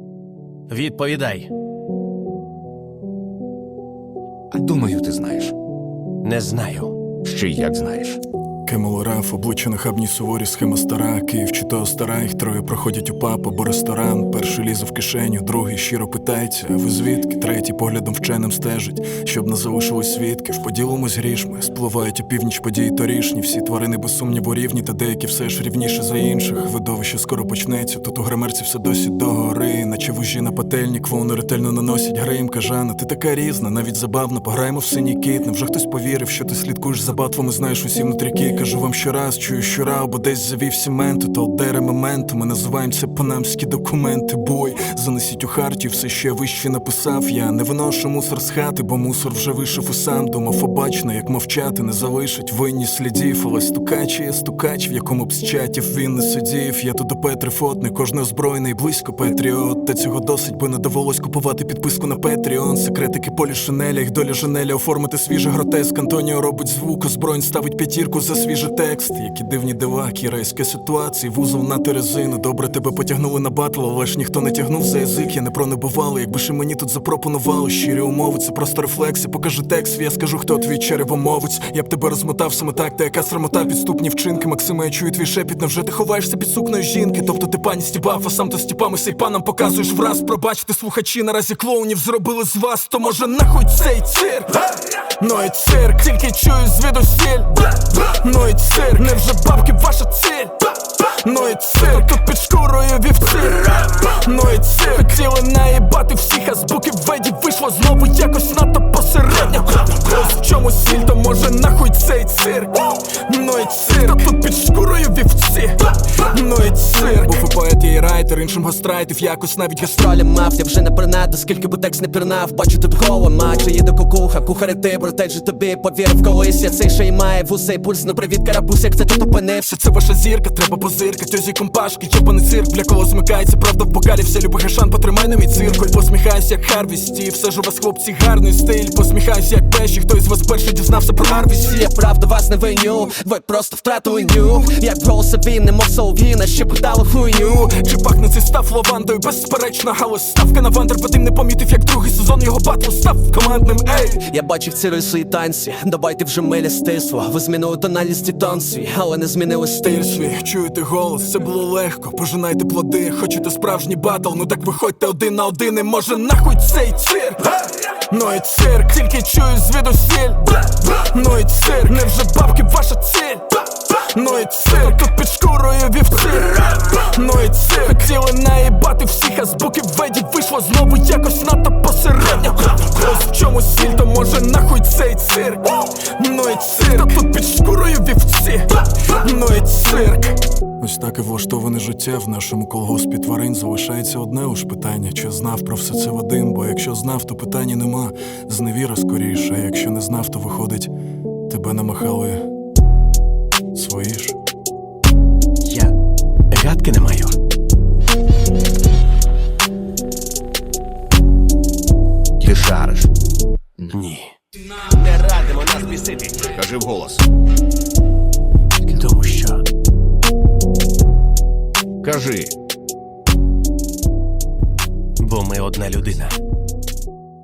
Відповідай, Думаю, ти знаєш. не знаю. Ще як знаєш. Кемелораф, обличчя нахабні суворі, схема стара, Київ чи то стара, їх троє проходять у паб або ресторан. Перший лізе в кишеню, другий щиро питається, ви звідки? Третій поглядом вченим стежить, щоб не залишилось свідків. Поділимось грішми, спливають у північ події торішні. Всі тварини без сумніву рівні, та деякі все ж рівніше за інших. Видовище скоро почнеться. Тут у гримерці все досі догори, наче вужі на пательні, квону ретельно наносять грим. Кажана, ти така різна, навіть забавно, пограємо в синій кіт. Невже хтось повірив, що ти слідкуєш за батвами, знаєш усі внутріки. Кажу вам щораз, чую щора, бо десь завів сіменту, то одере мементу. Ми називаємо це панамські документи. Бой, занесіть у хартію, все ще вище написав. Я не виношу мусор з хати, бо мусор вже вийшов і сам. Думав, обачно, як мовчати, не залишить винні слідів. Але стукач є стукач, в якому б з чатів він не сидів. Я тут до Петри Фотни, кожен озброєний близько Петріот. Та цього досить, бо не довелось купувати підписку на Петріон. Секретики полі Шинеля, їх доля Жанеля оформити свіжий гротеск. Антоніо робить звук, озброєн ставить п'ятірку за свіжий текст. Які дивні дива, кірейська ситуації, вузол на резину. Добре тебе потягнули на батл, але ж ніхто не тягнув за язик, я не пронебували. Якби ще мені тут запропонували щирі умови, це просто рефлекси. Покажи текст, я скажу, хто твій черевомовець. Я б тебе розмотав саме так, та яка срамота, підступні вчинки. Максима, я чую твій шепіт, невже ти ховаєшся під сукною жінки? Тобто ти пані стібав, а сам то стіпами сей панам показуєш враз. Пробачте, слухачі, наразі клоунів зробили з вас, то може нахуй цей цирк. Ну і цирк, тільки чую звідусіль. Ну і цирк, невже бабки ваша ціль? Ну і цирк, тут під шкурою вівці. Ну і цирк, хотіли наїбати всіх, а з буків веді вийшло знову якось надто посередньо. Ось в чому сіль, то може нахуй цей цирк І цирк Був і поет, і райтер, іншим гострайтив якось навіть гастролі мав, я вже не принадо, скільки би текст не пірнав, бачу тут голова, маче їде кукуха, кухари ти, брате же тобі повірив колись, я цей ще й має вусей пульс, ну привіт, карапуз, як це тут опинився. Це ваша зірка, треба позиркать, озі компашки, чопаний цирк, для кого змикається, правда в бокалі, вся любить гашан, потримай на мій циркуль, посміхайся, як Харві Стів, все ж у вас хлопці гарний стиль, посміхайся, як пеші, хто із вас перший дізнався про Арвісі. Я правда вас не виню, ви просто втратили нюх. Як голос він, немов солов'їна, ще питали хуйню. Чи пахне цей став лавандою, безперечно, галузь ставка на вандер, Вадим не помітив, як другий сезон його батлу став командним, ей! Я бачив ці риси танці, давайте вже милі стисло. Ви змінили тональність і свій, але не змінили стиль. Свій, чуєте голос, це було легко, пожинайте плоди, хочете справжній батл, ну так виходьте один на один, і може нахуй цей цирк. Ну і цирк, тільки чую звідусіль. Ну і цирк, невже бабки ваша ціль? Ну і цирк, тут під шкурою вівці. Ну і цирк, хотіли наїбати всіх, а з буків ведів вийшло знову якось надто посередньо. Ось в чому сіль, то може нахуй цей цирк. Ну і цирк, та тут під шкурою вівці. Ну і цирк. Ось так і влаштоване життя в нашому колгоспі тварин. Залишається одне уж питання, чи знав про все це Вадим, бо якщо знав, то питання нема. Зневіра скоріше, а якщо не знав, то виходить, тебе намахали свої. Я гадки не маю. Ти шариш. Ні. Не радимо нас бісити, Кажи вголос. тому що Кажи. бо ми одна людина.